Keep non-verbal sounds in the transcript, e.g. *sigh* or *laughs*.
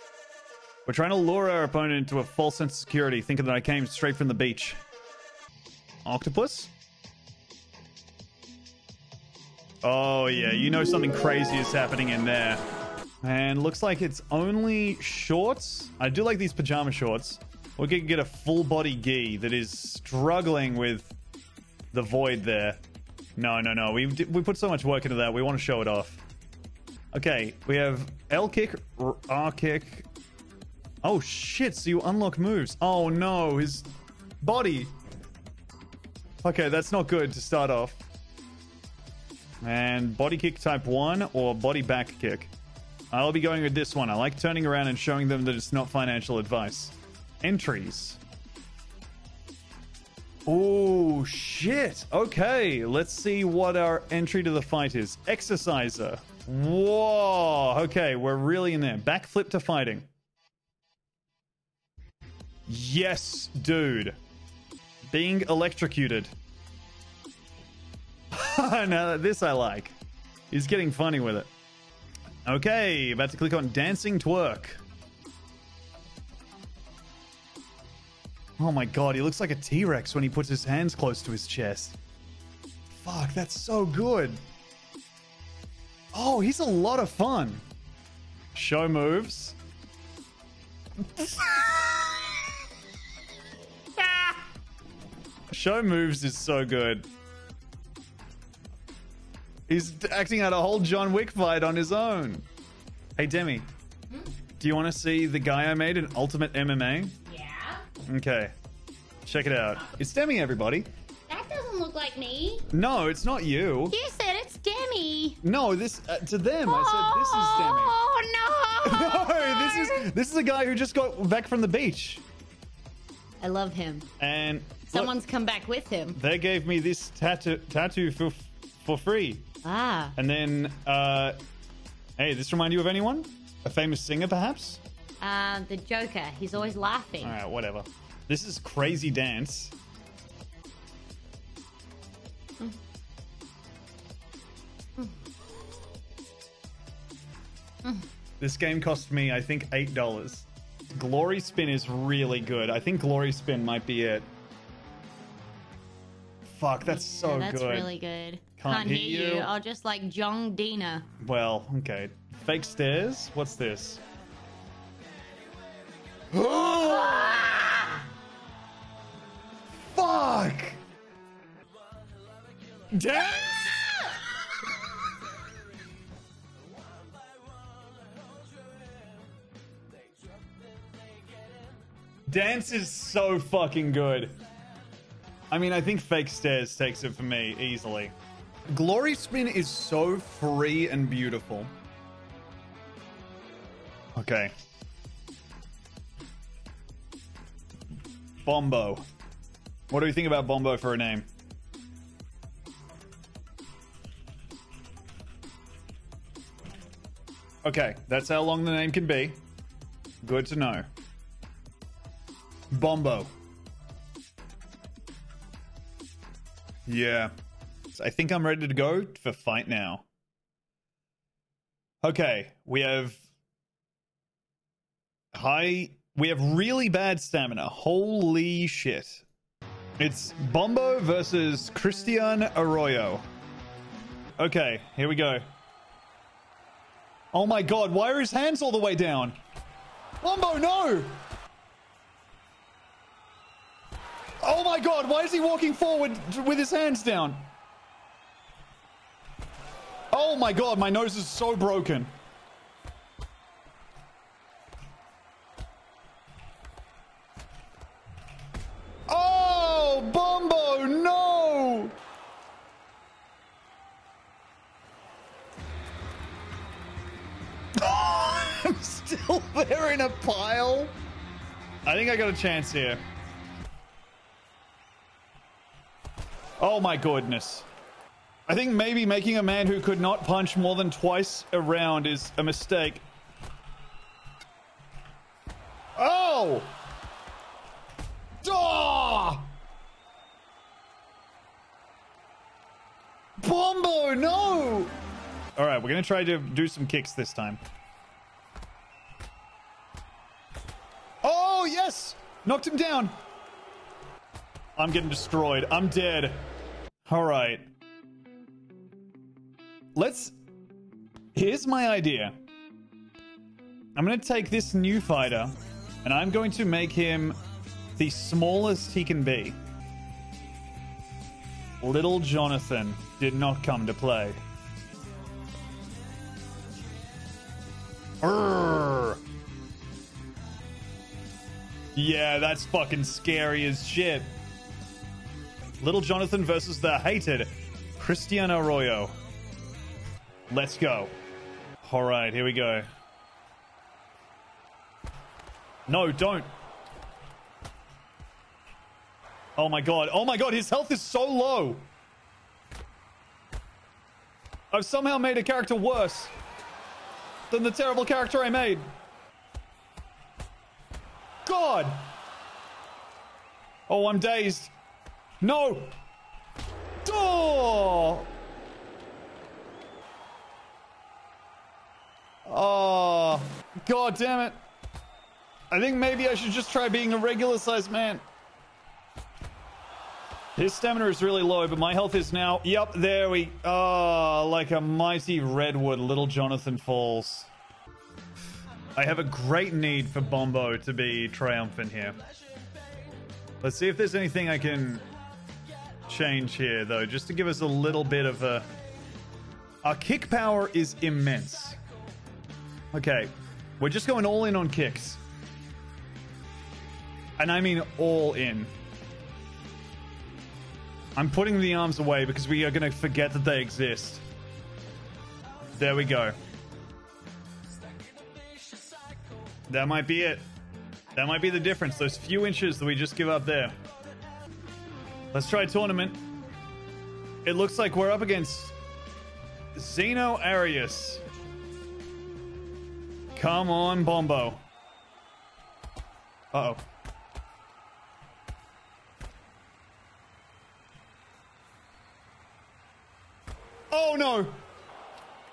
We're trying to lure our opponent into a false sense of security, thinking that I came straight from the beach. Octopus? Oh, yeah, you know something crazy is happening in there. And looks like it's only shorts. I do like these pajama shorts. We could get a full body gi that is struggling with the void there. No, no, no. We we put so much work into that. We want to show it off. Okay, we have L kick, R kick. Oh shit! So you unlock moves. Oh no, his body. Okay, that's not good to start off. And body kick type 1 or body back kick. I'll be going with this one. I like turning around and showing them that it's not financial advice. Entries. Oh, shit. Okay, let's see what our entry to the fight is. Exerciser. Whoa. Okay, we're really in there. Backflip to fighting. Yes, dude. Being electrocuted. *laughs* now, this I like. He's getting funny with it. Okay, about to click on Dancing Twerk. Oh my god, he looks like a T Rex when he puts his hands close to his chest. Fuck, that's so good. Oh, he's a lot of fun. Show moves. *laughs* Show moves is so good. He's acting out a whole John Wick fight on his own. Hey, Demi. Hmm? Do you want to see the guy I made in Ultimate MMA? Yeah. Okay. Check it out. It's Demi, everybody. That doesn't look like me. No, it's not you. You said it's Demi. No, this uh, to them. I said this is Demi. Oh no! *laughs* no, this is this is a guy who just got back from the beach. I love him. And someone's look, come back with him. They gave me this tattoo tattoo for for free. Ah. And then, uh, hey, this remind you of anyone? A famous singer, perhaps? Uh, the Joker. He's always laughing. All right, whatever. This is crazy dance. This game cost me, I think, eight dollars. Glory Spin is really good. I think Glory Spin might be it. Fuck, that's so yeah, that's good. That's really good. Can't, Can't hear, hear you. Or just like John Cena. Well, okay. Fake stairs. What's this? *gasps* Fuck! Dance! Dance is so fucking good. I mean, I think Fake Stairs takes it for me easily. Glory Spin is so free and beautiful. Okay. Bombo. What do you think about Bombo for a name? Okay, that's how long the name can be. Good to know. Bombo. Yeah. I think I'm ready to go for fight now. Okay, we have high we have really bad stamina. Holy shit. It's Bombo versus Christian Arroyo. Okay, here we go. Oh my god, why are his hands all the way down? Bombo, no! Oh my god, why is he walking forward with his hands down? Oh my god, my nose is so broken. Oh, Bombo, no! *laughs* I'm still there in a pile. I think I got a chance here. Oh my goodness. I think maybe making a man who could not punch more than twice around is a mistake. Oh! Duh! Bombo, no! All right, we're to try to do some kicks this time. Oh, yes! Knocked him down. I'm getting destroyed. I'm dead. All right. Let's... Here's my idea. I'm going to take this new fighter, and I'm going to make him the smallest he can be. Little Jonathan did not come to play. Urgh. Yeah, that's fucking scary as shit. Little Jonathan versus the hated Cristian Arroyo. Let's go. All right, here we go. No, don't. Oh my god. Oh my god, his health is so low. I've somehow made a character worse than the terrible character I made. God. Oh, I'm dazed. No. Oh. Oh. God damn it. I think maybe I should just try being a regular sized man. His stamina is really low, but my health is now... Yep, there we... Oh, like a mighty redwood, little Jonathan falls. I have a great need for Bombo to be triumphant here. Let's see if there's anything I can change here, though, just to give us a little bit of a... Our kick power is immense. Okay, we're just going all in on kicks. And I mean all in. I'm putting the arms away because we are going to forget that they exist. There we go. That might be it. That might be the difference. Those few inches that we just give up there. Let's try tournament. It looks like we're up against Zeno Arias. Come on, Bombo. Uh oh Oh no!